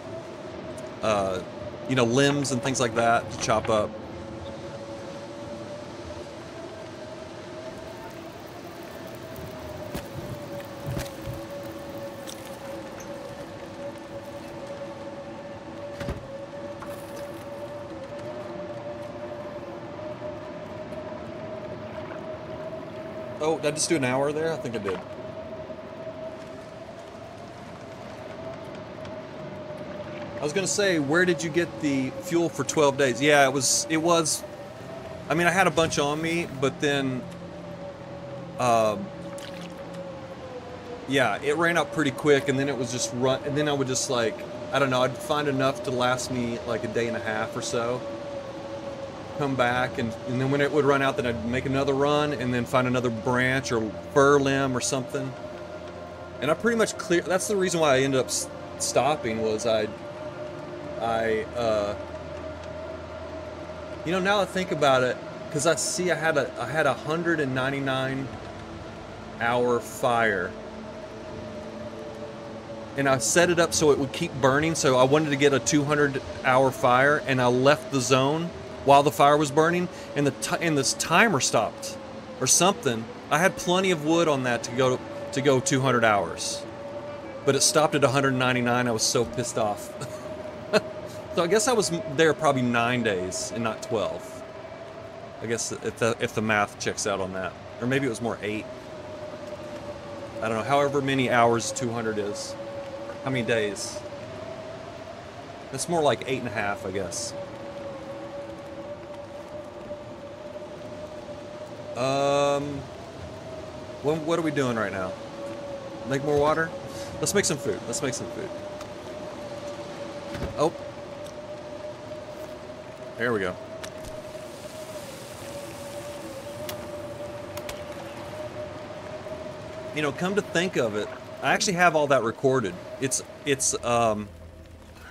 uh, you know limbs and things like that to chop up. I just do an hour there? I think I did. I was gonna say, where did you get the fuel for 12 days? Yeah, it was, it was, I mean, I had a bunch on me, but then, um, yeah, it ran out pretty quick, and then it was just run, and then I would just like, I don't know, I'd find enough to last me like a day and a half or so. Come back, and, and then when it would run out, then I'd make another run, and then find another branch or fir limb or something. And I pretty much clear. That's the reason why I ended up stopping was I, I, uh, you know, now I think about it, because I see I had a I had a hundred and ninety nine hour fire, and I set it up so it would keep burning. So I wanted to get a two hundred hour fire, and I left the zone while the fire was burning, and the ti and this timer stopped, or something. I had plenty of wood on that to go to go two hundred hours, but it stopped at one hundred ninety nine. I was so pissed off. So I guess I was there probably nine days and not twelve. I guess if the if the math checks out on that, or maybe it was more eight. I don't know. However many hours two hundred is, how many days? That's more like eight and a half, I guess. Um, what what are we doing right now? Make more water? Let's make some food. Let's make some food. Oh. There we go. You know, come to think of it, I actually have all that recorded. It's it's um